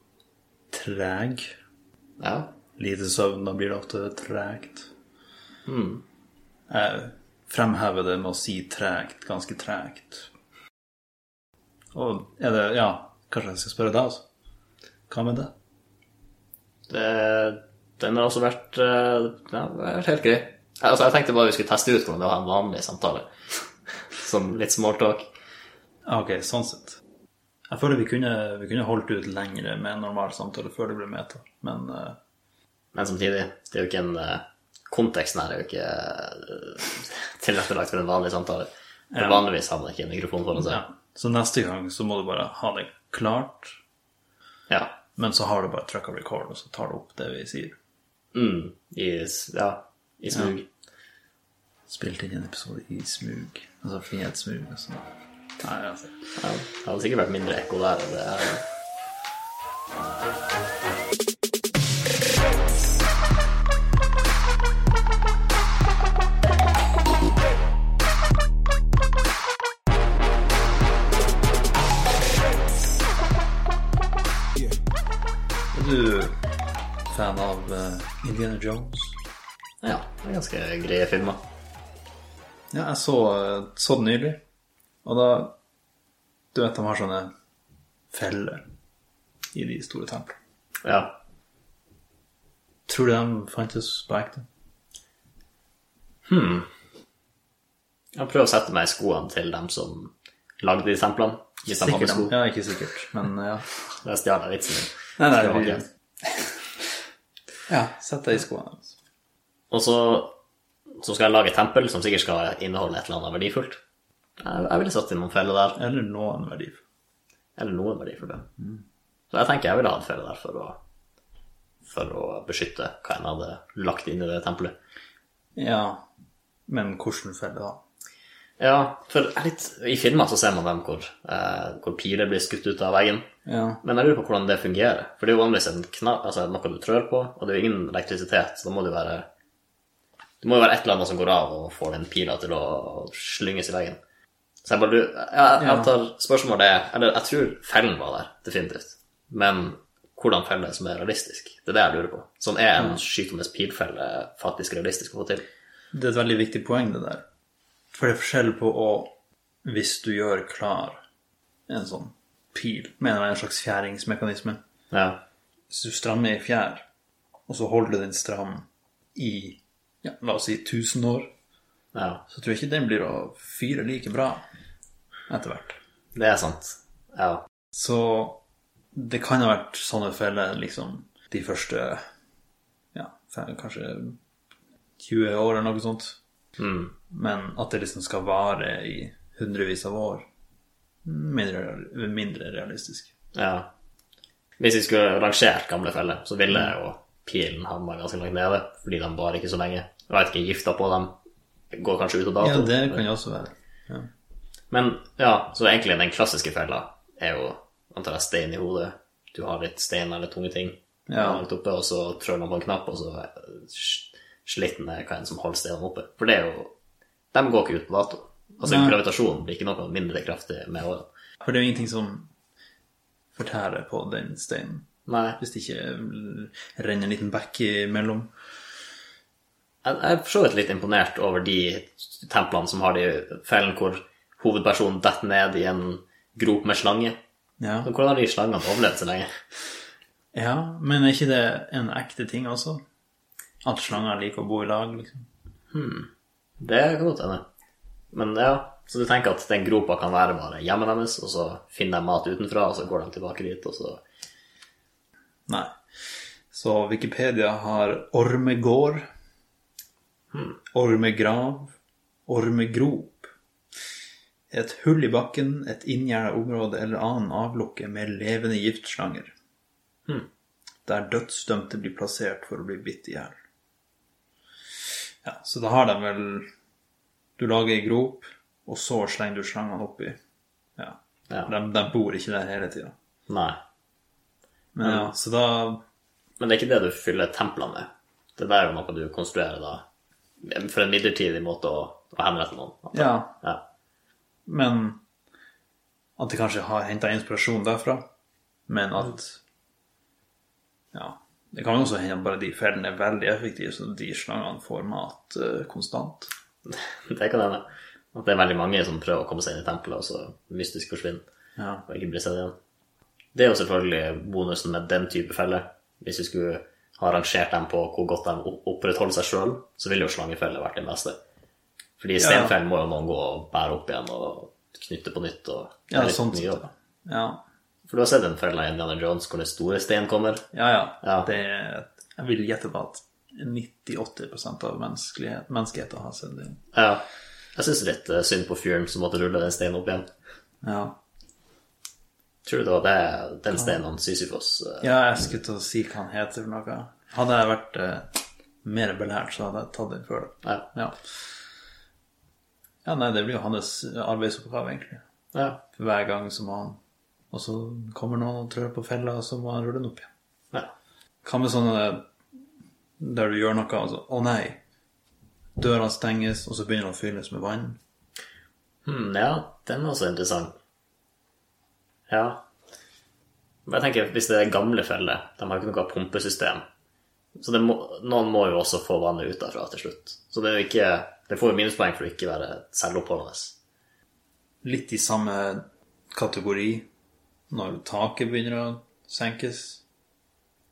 Treg. Ja, Lite søvn, da blir det ofte tregt. Jeg fremhever det med å si tregt, ganske tregt. Og er det Ja, kanskje jeg skal spørre deg, altså. Hva med det? det, den har også vært, eh, ja, den har vært helt grei. Altså, jeg tenkte bare vi skulle teste ut hvordan det var å ha en vanlig samtale. Som litt smalltalk. Ja, Ok, sånn sett. Jeg føler vi kunne, vi kunne holdt ut lengre med en normal samtale før det ble meta, men eh, Men samtidig, det er jo ikke en eh, Konteksten her er jo ikke eh, tilrettelagt for en vanlig samtale. For vanligvis har man ikke en mikrofon foran ja. seg. Så neste gang så må du bare ha det klart, Ja. men så har du bare trykka record, og så tar du opp det vi sier. Mm, I, s- ja, i smug. Spilt inn en episode i smug, altså frihetssmug og sånn. Nei, altså. Ja, det hadde sikkert vært mindre ekko der. enn Det er. Er du fan av eh, Indiana Jones? Ja, det er ganske greie filmer. Ja, jeg så, eh, så den nylig, og da Du vet de har sånne feller i de store templene. Ja. Tror du de fantes på ekte? Jeg prøver å sette meg i skoene til dem som lagde de templene. Hvis de hadde Sikkert. sko. Ja, ikke sikkert, men eh, ja. Det stjal jeg vitsen min. Nei, nei, Det var vi- ikke- ja sett deg i skoene. Altså. Og så, så skal jeg lage et tempel som sikkert skal inneholde et eller annet verdifullt. Jeg, jeg ville satt inn noen feller der. Eller noen verdier. Eller noen verdifullt. ja. Mm. Så jeg tenker jeg ville ha en felle der for å, for å beskytte hva en hadde lagt inn i det tempelet. Ja, men hvordan felle da? Ja, for jeg er litt, i filmer så ser man dem hvor, eh, hvor piler blir skutt ut av veggen. Ja. Men jeg lurer på hvordan det fungerer. For det er jo vanligvis en kna altså noe du trør på, og det er jo ingen elektrisitet, så da må det jo være Det må jo være et eller annet som går av og får den pila til å slynges i veggen. Så jeg bare lurer Jeg, jeg Ja. antar spørsmålet er Eller jeg tror fellen var der, definitivt. Men hvordan felle som er realistisk? Det er det jeg lurer på. Som er en skytende pilfelle faktisk realistisk å få til? Det er et veldig viktig poeng, det der. For det er forskjell på å Hvis du gjør klar en sånn pil med en eller annen slags fjæringsmekanisme Ja. Hvis du strammer i fjær, og så holder du den stram i ja, la oss si 1000 år, ja. så tror jeg ikke den blir å fyre like bra etter hvert. Det er sant. Ja. Så det kan ha vært sånne feller liksom de første ja, fe- kanskje 20 år eller noe sånt. Mm. Men at det liksom skal vare i hundrevis av år, mindre, real- mindre realistisk. Ja. Hvis vi skulle rangert gamle feller, så ville jo pilen havna ganske langt nede, fordi de varer ikke så lenge. Jeg vet ikke, gifta på dem går kanskje ut av dato. Ja, det kan jo også være. Ja. Men ja, så egentlig den klassiske fella er jo antar jeg stein i hodet. Du har litt stein eller tunge ting Ja. langt oppe, og så trør man på en knapp, og så eh, sl- sliten er hva enn som holder steinene oppe. For det er jo De går ikke ut på dato. Altså, Nei. gravitasjonen blir ikke noe mindre kraftig med årene. For det er jo ingenting som fortærer på den steinen. Nei. Hvis det ikke renner en liten bekk imellom. Jeg jeg er for så vidt litt imponert over de templene som har de fellene hvor hovedpersonen detter ned i en grop med slange. Ja. Men hvordan har de slangene overlevd så lenge? ja, men er ikke det en ekte ting også? At slanger liker å bo i lag, liksom? Det kan godt hende. Men ja, så du tenker at den gropa kan være bare hjemmet deres, og så finner de mat utenfra, og så går de tilbake dit, og så Nei. Så Wikipedia har ormegård, ormegrav, ormegrop. Et hull i bakken, et inngjerda område eller annen avlukke med levende giftslanger. Der dødsdømte blir plassert for å bli bitt i hjel. Ja, så da har de vel Du lager ei grop, og så slenger du slangene oppi. Ja. Ja. De, de bor ikke der hele tida. Nei. Men ja, så da Men det er ikke det du fyller templene med. Det der er jo noe du konstruerer da for en midlertidig måte å, å henrette noen. Ja, Ja. men At de kanskje har henta inspirasjon derfra, men Mm. at Ja. Det kan jo også hende at bare de fellene er veldig effektive, så de slangene får mat eh, konstant. Det kan hende. At det er veldig mange som prøver å komme seg inn i tempelet, og så mystisk forsvinner. Ja. og ikke bli sett igjen. Det er jo selvfølgelig bonusen med den type feller. Hvis vi skulle ha rangert dem på hvor godt de opp- opprettholder seg sjøl, så ville jo slangefeller vært det beste. Fordi ja. stenfellen må jo noen gå og bære opp igjen og knytte på nytt. og det er Ja, litt sånn mye sett. jobb. ja. Ja. For du har sett en felle i Indiana Jones hvor den store steinen kommer. Ja, ja. Ja. Det er, jeg vil gjette på at 98 av menneskelighet- menneskeheten har sett det. Ja. Jeg syns litt eh, synd på fyren som måtte rulle den steinen opp igjen. Ja. Tror du det var det, den steinen han Sisyfos eh, ja, jeg skulle til å si hva han heter for noe. Hadde jeg vært eh, mer belært, så hadde jeg tatt den før. det. Ja. Ja. ja, nei, det blir jo hans arbeidsoppgave, egentlig. ja. For hver gang så må han Og så kommer noen og trør på fella, og så må han rulle den opp igjen. ja. Hva med sånne der du gjør noe, og så Å nei. Døra stenges, og så begynner den å fylles med vann. Hmm, ja, den er også interessant. Ja. Men jeg tenker, hvis det er gamle feller, de har ikke noe pumpesystem, så det må, noen må jo også få vannet ut derfra til slutt. Så det er jo ikke Det får jo minuspoeng for å ikke være selvoppholdende. litt i samme kategori når taket begynner å senkes.